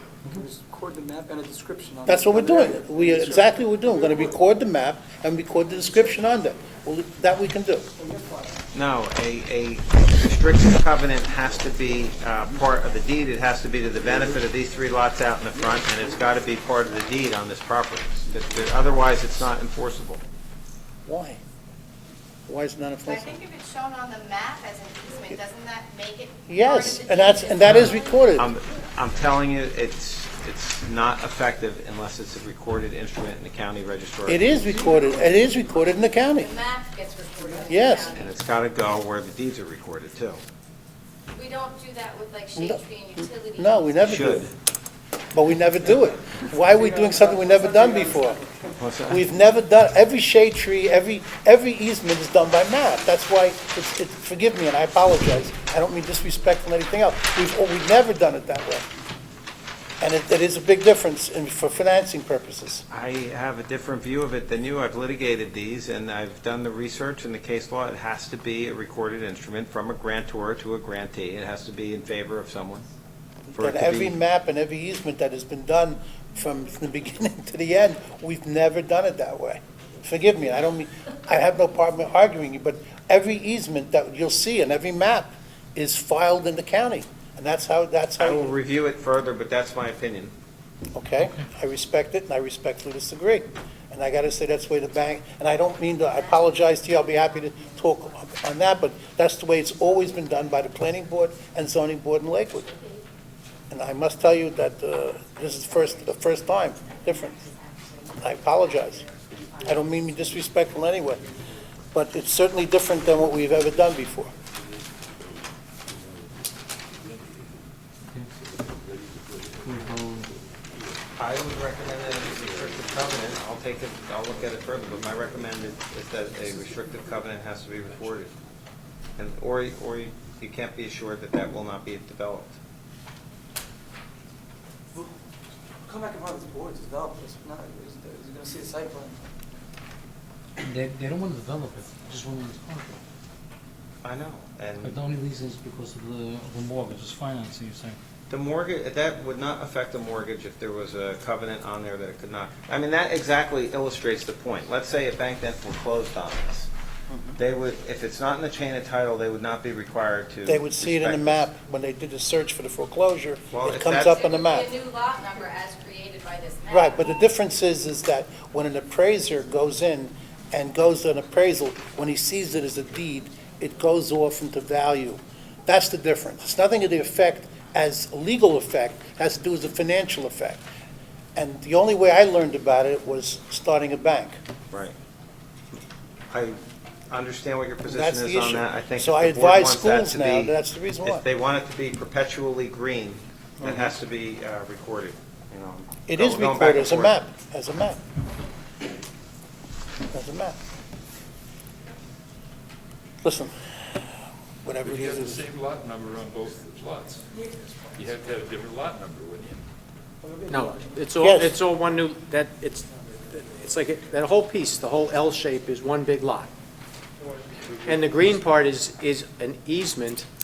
Can we record the map and a description on it? That's what we're doing. We, exactly what we're doing. We're gonna record the map and record the description on them. Well, that we can do. No, a, a restrictive covenant has to be uh, part of the deed. It has to be to the benefit of these three lots out in the front, and it's got to be part of the deed on this property. That- that- Otherwise, it's not enforceable. Why? Why is it not But I enforceable? think if it's shown on the map as an easement, doesn't that make it? Yes, part of the and that's, deed? and that is recorded. I'm, I'm telling you, it's, it's not effective unless it's a recorded instrument in the county registrar. It is recorded. It is recorded in the county. The map gets recorded. in the Yes. county. And it's got to go where the deeds are recorded, too. We don't do that with like shade No. tree and utilities. No, we never do. Should. it. But we never do it. Why are we doing something we've never done before? What's that? We've never done, every shade tree, every, every easement is done by map. That's why, it's, it, forgive me and I apologize. I don't mean disrespectful or anything else. We've, oh, we've never done it that way. And it, it is a big difference in, for financing purposes. I have a different view of it than you. I've litigated these, and I've done the research and the case law. It has to be a recorded instrument from a grantor to a grantee. It has to be in favor of someone. for it But to every be- map and every easement that has been done from, from the beginning to the end, we've never done it that way. Forgive me, I don't mean, I have no problem arguing you, but every easement that you'll see in every map is filed in the county. And that's how, that's how. I will review it further, but that's my opinion. Okay, I respect it, and I respectfully disagree. And I gotta say, that's the way the bank, and I don't mean to, I apologize to you, I'll be happy to talk on that, but that's the way it's always been done by the planning board and zoning board in Lakewood. And I must tell you that, uh, this is first, the first time, different. I apologize. I don't mean to be disrespectful in any way, but it's certainly different than what we've ever done before. I would recommend that it's a restrictive covenant. I'll take it, I'll look at it further, but my recommend is is that a restrictive covenant has to be recorded. And, or, or you you can't be assured that that will not be developed. Come back in front of this board, it's developed, it's not, it's- you're gonna see a site plan. They, they don't want to develop it, they just want to own it. I know, and. But the only reason is because of the, of the mortgage, is financing, you're saying. The mortgage, that would not affect the mortgage if there was a covenant on there that it could not. I mean, that exactly illustrates the point. Let's say a bank then foreclosed on this. Mm-hmm. They would, if it's not in the chain of title, they would not be required to. They would see it in the respect map, when they did the search for the foreclosure, Well, it if comes that's- up on the map. It would be a new lot number as created by this map. Right, but the difference is, is that when an appraiser goes in and goes to an appraisal, when he sees it as a deed, it goes off into value. That's the difference. It's nothing to the effect as legal effect, has to do with the financial effect. And the only way I learned about it was starting a bank. Right. I understand what your position That's the is on issue. that. I think So I if the board advise wants that schools to now, be- that's the reason why. If they want it to be perpetually green, that has to be uh, recorded, you know. Mm-hmm. It Go- is going back recorded and as a forth. map, as a map. As a map. Listen, whatever But it you have the is, same lot number on both lots. You have to have a different lot number, wouldn't you? No, it's all, Yes. it's all one new, that, it's, it's like, it- that whole piece, the whole L shape is one big lot. And the green part is, is an easement